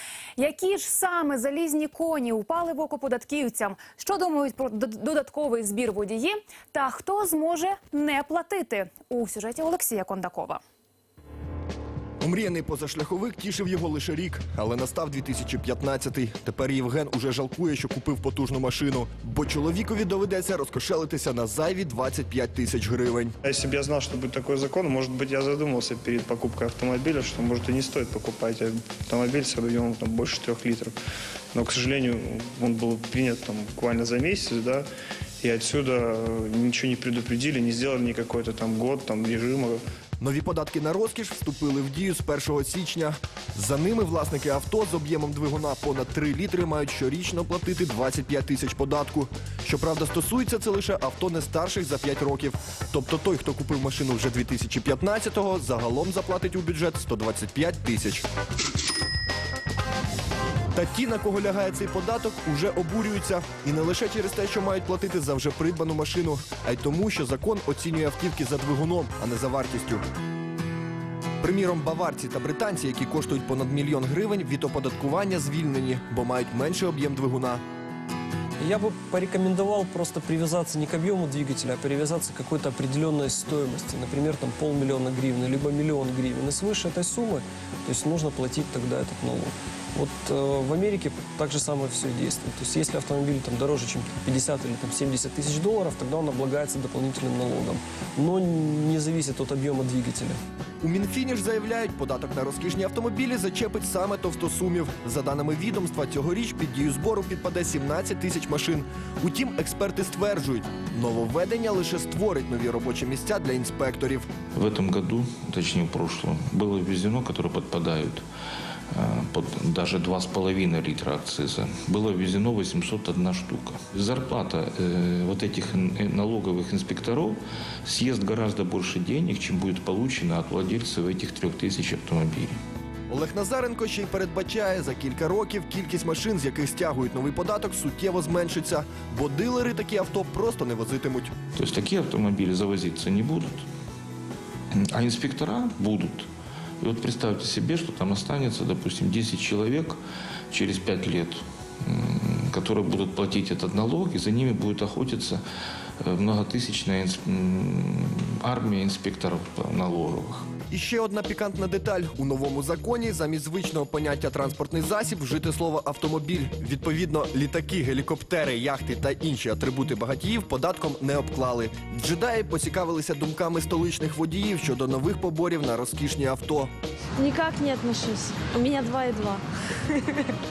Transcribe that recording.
Які ж саме залізні коні упали в око податківцям? Що думають про додатковий збір водії? Та хто зможе не платити у сюжеті Олексія Кондакова? Мріяний позашляховик тішив його лише рік, але настав 2015-й. Тепер Євген уже жалкує, що купив потужну машину, бо чоловікові доведеться розкошелитися на зайві 25 тисяч гривень. Якщо б я знав, що буде такий закон, може б я задумався перед покупкою автомобіля, що може і не стоїть покупати автомобіль з об'ємом там більше трьох літрів. Но, к сожалению, він був принят там буквально за месяц, да, і отсюда нічого не предупредили, не сделали никакой-то там год, там режиму. Нові податки на розкіш вступили в дію з 1 січня. За ними власники авто з об'ємом двигуна понад 3 літри мають щорічно платити 25 тисяч податку. Щоправда, стосується це лише авто не старших за 5 років. Тобто той, хто купив машину вже 2015-го, загалом заплатить у бюджет 125 тисяч. Та ті, на кого лягає цей податок, уже обурюються і не лише через те, що мають платити за вже придбану машину, а й тому, що закон оцінює автівки за двигуном, а не за вартістю. Приміром, баварці та британці, які коштують понад мільйон гривень, від оподаткування звільнені, бо мають менший об'єм двигуна. Я бы порекомендовал просто привязаться не к объему двигателя, а привязаться к какой-то определенной стоимости. Например, там полмиллиона гривен, либо миллион гривен. И свыше этой суммы, то есть нужно платить тогда этот налог. Вот э, в Америке так же самое все действует. То есть если автомобиль там, дороже, чем 50 или там, 70 тысяч долларов, тогда он облагается дополнительным налогом. Но не зависит от объема двигателя. У Мінфініш ж заявляють, податок на розкішні автомобілі зачепить саме товстосумів. За даними відомства, цьогоріч під дію збору підпаде 17 тисяч машин. Утім, експерти стверджують, нововведення лише створить нові робочі місця для інспекторів. В цьому році, точніше в прошлом, було ввезено, які підпадають Е, даже 2,5 литра акциза. Было ввезено 801 штука. Зарплата е, вот этих е, налоговых инспекторов съест гораздо больше денег, чем будет получено от владельцев этих 3000 автомобилей. Олег Назаренко ще й передбачає, за кілька років кількість машин, з яких стягують новий податок, суттєво зменшиться, бо дилери такі авто просто не возитимуть. Тобто такі автомобілі завозитися не будуть, а інспектора будуть. И вот представьте себе, что там останется, допустим, 10 человек через 5 лет, которые будут платить этот налог, и за ними будет охотиться э, многотысячная армия инспекторов налоговых. І ще одна пікантна деталь: у новому законі замість звичного поняття транспортний засіб вжити слово автомобіль. Відповідно, літаки, гелікоптери, яхти та інші атрибути багатіїв податком не обклали. Джедаї поцікавилися думками столичних водіїв щодо нових поборів на розкішні авто. Никак не відношусь. У меня 2,2.